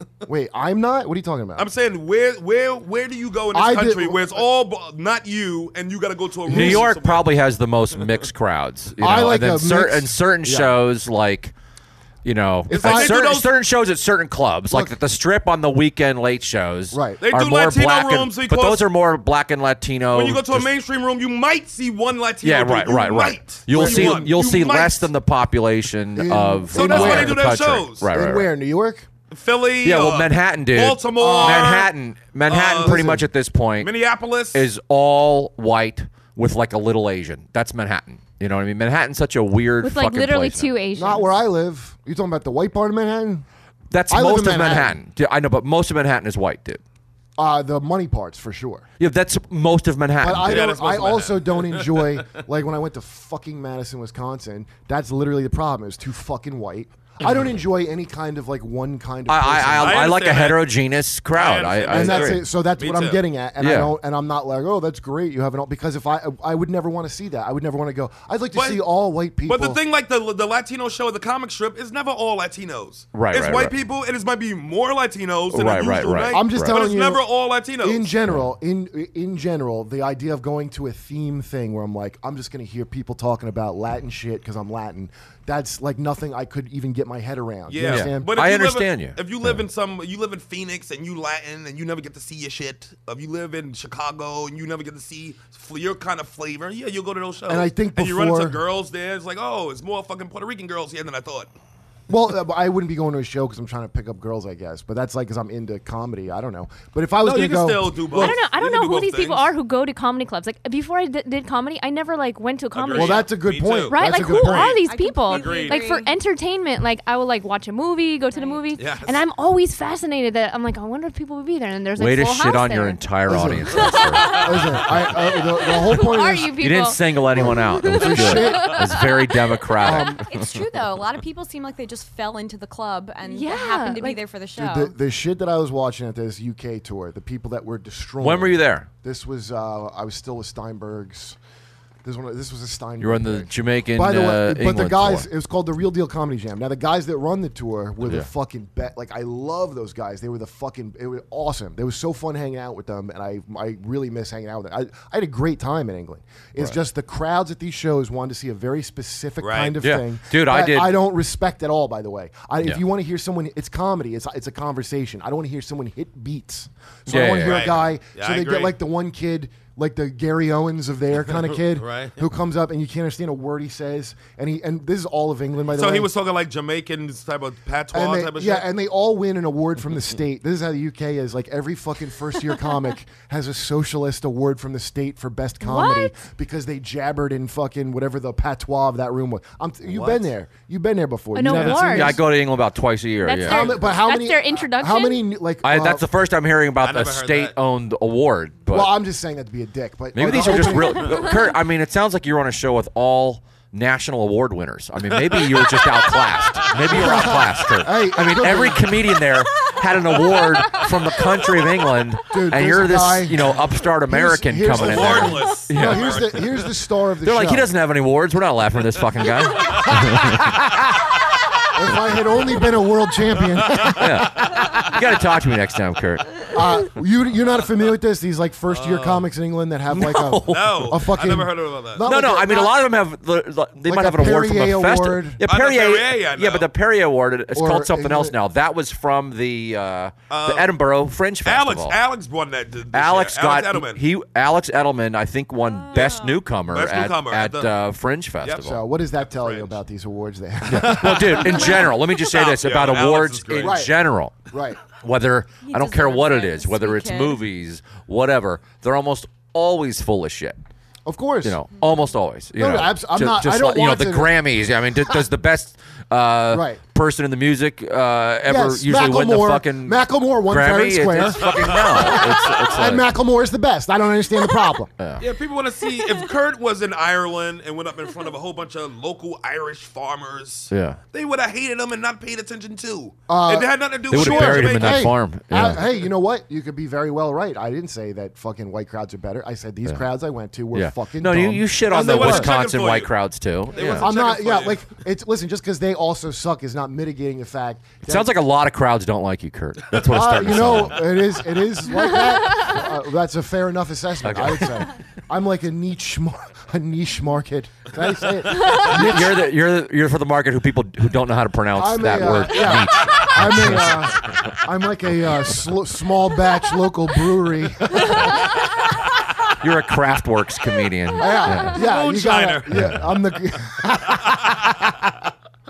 Wait, I'm not. What are you talking about? I'm saying where where where do you go in this I did- country where it's all bu- not you and you got to go to a room? New York somewhere? probably has the most mixed crowds. You know? I like and then a cer- mixed- and certain yeah. shows like. You know, If at I- certain, They do those- certain shows at certain clubs, like Look. the strip on the weekend late shows, Right. They are do more Latino black. and- rooms but because- those are more black and Latino. When you go to a just- mainstream room, you might see one Latino. yeah, dude. right, You right, right. might. You'll Right. see, One. you'll You see might. less than the population In- of. So that's why of they the do those country. shows. Right, In right, right. where? New York? Philly. Yeah, well, uh, Manhattan, dude. Baltimore, Manhattan, Manhattan, uh, pretty listen, much at this point Minneapolis is all white with like a little Asian. That's Manhattan. You know what I mean? Manhattan's such a weird With like fucking literally place now. two Asians. Not where I live. You talking about the white part of Manhattan? That's I live most in of Manhattan. Manhattan. Yeah, I know, but most of Manhattan is white, dude. Uh, the money parts for sure. Yeah, that's most of Manhattan. But I, dude. Yeah, don't, that's most I of Manhattan. also don't enjoy like when I went to fucking Madison, Wisconsin. That's literally the problem. It was too fucking white. I don't enjoy any kind of like one kind of. I, person. I, I I, I like a understand that. heterogeneous crowd. I understand I, I, that. and that's agree. it. So that's Me what I'm too. getting at, and I Yeah. don't, and I'm not like, oh, that's great. You haven't all because if I, I would never want to see that. I would never want to go. I'd like to But- see all white people. But the thing, like the the Latino show at the comic strip, is never all Latinos. Right, It's right, white right. people, and it might be more Latinos than a Right, right, usual right. night. I'm just but telling it's you, never all Latinos. in general, in in general, the idea of going to a theme thing where I'm like, I'm just gonna hear people talking about Latin shit because I'm Latin. that's like nothing I could even get my head around. You Yeah, understand? but if I you live in- understand you. If you live in some, you live in Phoenix and you Latin and you never get to see your shit. If you live in Chicago and you never get to see fl- your kind of flavor, yeah, you'll go to those shows. And I think and you run into before- girls there. It's like, oh, it's more fucking Puerto Rican girls here than I thought. Well, uh, I wouldn't be going to a show because I'm trying to pick up girls, I guess. But that's like because I'm into comedy. I don't know. But if I was No, you going can to go, still do both. I don't know. I You can don't know do who both these people things. are who go to comedy clubs. Like before I di- did comedy, I never like went to a comedy. Agreed. well, club. that's a good Me point. too. Right, That's like a good who point. are these I people? completely Like for agree. entertainment, like I would like watch a movie, go to the movie, Yes. and I'm always fascinated that I'm like, I wonder if people would be there. And there's like Way to full shit house on there. your entire Listen. audience. Lester. Listen, I, uh, the, the whole Who point are is you people? you didn't single anyone out. It was good. shit. Um, It was very democratic. it's true though. A lot of people seem like they just fell into the club and Yeah, happened to be like- there for the show. Dude, the, the shit that I was watching at this UK tour, the people that were destroyed. when were you there? This was uh, I was still with Steinberg's. This one, this was a Steinberg. You were on the thing. Jamaican. By the way, uh, but the England guys, tour. it was called the Real Deal Comedy Jam. Now the guys that run the tour were Yeah. the fucking bet. Like I love those guys. They were the fucking. It was awesome. It was so fun hanging out with them, and I I really miss hanging out with them. I, I had a great time in England. It's just the crowds at these shows wanted to see a very specific Right. kind of Yeah. thing. Dude, I that did- I don't respect at all. By the way, I, Yeah. if you want to hear someone, it's comedy. It's it's a conversation. I don't want to hear someone hit beats. So Yeah, I want yeah, to hear right. a guy. Yeah, so I they agree. get like the one kid. Like the Gary Owens of their kind of kid, Right. who comes up and you can't understand a word he says, and he and this is all of England by the So way. he was talking like Jamaican type of patois and they, type of yeah, shit. and they all win an award from the state. This is how the UK is. Like every fucking first year comic has a socialist award from the state for best comedy What? because they jabbered in fucking whatever the patois of that room was. I'm you've been there. You've been there before. An You haven't seen award. this? Yeah, I go to England about twice a year. That's yeah. their- How ma- but how That's many? their How introduction? many? Like I, uh, that's the first I'm hearing I about a never heard that. state-owned award. But Well, I'm just saying that to be a dick, but Maybe uh, these the are just opening- real. Kurt, I mean, it sounds like you're on a show with all national award winners. I mean, maybe you were just outclassed. Maybe you were outclassed, Kurt. Hey, I mean, look, every comedian there had an award from the country of England, Dude, and there's you're a this, guy- you know, upstart American here's Oh, coming in the there. award They're Wordless. No, here's the here's the star of the show. like, he doesn't have any awards. We're not laughing at this fucking guy. If I had only been a world champion. You got to talk to me next time, Kurt. Uh, you you're not familiar with this? These like first year comics in England that have like a Oh. No. a fucking. I never heard about that. Not No, like no. a- I mean, a not- lot of them have. the- They Like might a have an award from Perrier a festival. award. Yeah, Oh, the Perrier. Perrier, I yeah, know. but the Perrier award it's Or called something England- else now. That was from the uh, the Edinburgh Fringe Um, Alex, Festival. Alex won that. th- this Alex year. got Alex Edelman. Ah. he Alex Edelman I think won best newcomer Best at, newcomer at at the- uh, Fringe Festival. So what does that tell you Fringe. about these awards? There, well, dude, in general, let me just say this Yeah, about Alex awards is great. in Right. general. right? Whether I don't care deserves what it it. is, whether Sweet it's kid. movies, whatever, they're almost always full of shit. Of course, You know, almost always. You Mm-hmm. No, no, know, abs- I'm Ju- not- Just I don't like, you know want the to- Grammys. I mean, d- does the best uh, Right. person in the music uh, ever Yes, usually win the Macklemore- fucking Macklemore won fair and Grammy? It's- square. It's, fucking no. It's, it's and like- Macklemore is the best. I don't understand the problem. Yeah, people want to see if Kurt was in Ireland and went up in front of a whole bunch of local Irish farmers. Yeah. they would have hated him and not paid attention to. it had nothing to do. They with Sure, would've buried him in Jamaica. that farm, uh, yeah. hey, you know what? You could be very well right. I didn't say that fucking white crowds are better. I said these crowds I went to were yeah. fucking. no, you, dumb. you shit on And they the wasn't Wisconsin checking for white you. crowds too. They Yeah. wasn't- I'm not. Checking for Yeah, you. like it's listen. Just because they also suck is not mitigating the fact. It that- sounds like a lot of crowds don't like you, Kurt. That's what it's Uh, starting you to know, sound like. it is. It is like that. Uh, that's a fair enough assessment. Okay. I would say. I'm like a niche, mar- a niche market. Can I say it? You're the you're the, you're for the market who people who don't know how to pronounce I'm that a, uh, word. yeah. I'm a. Uh, I'm like a uh, sl- small batch local brewery. yeah, You're a Kraftwerks comedian. yeah. you gotta- Moonshiner. yeah, I'm the.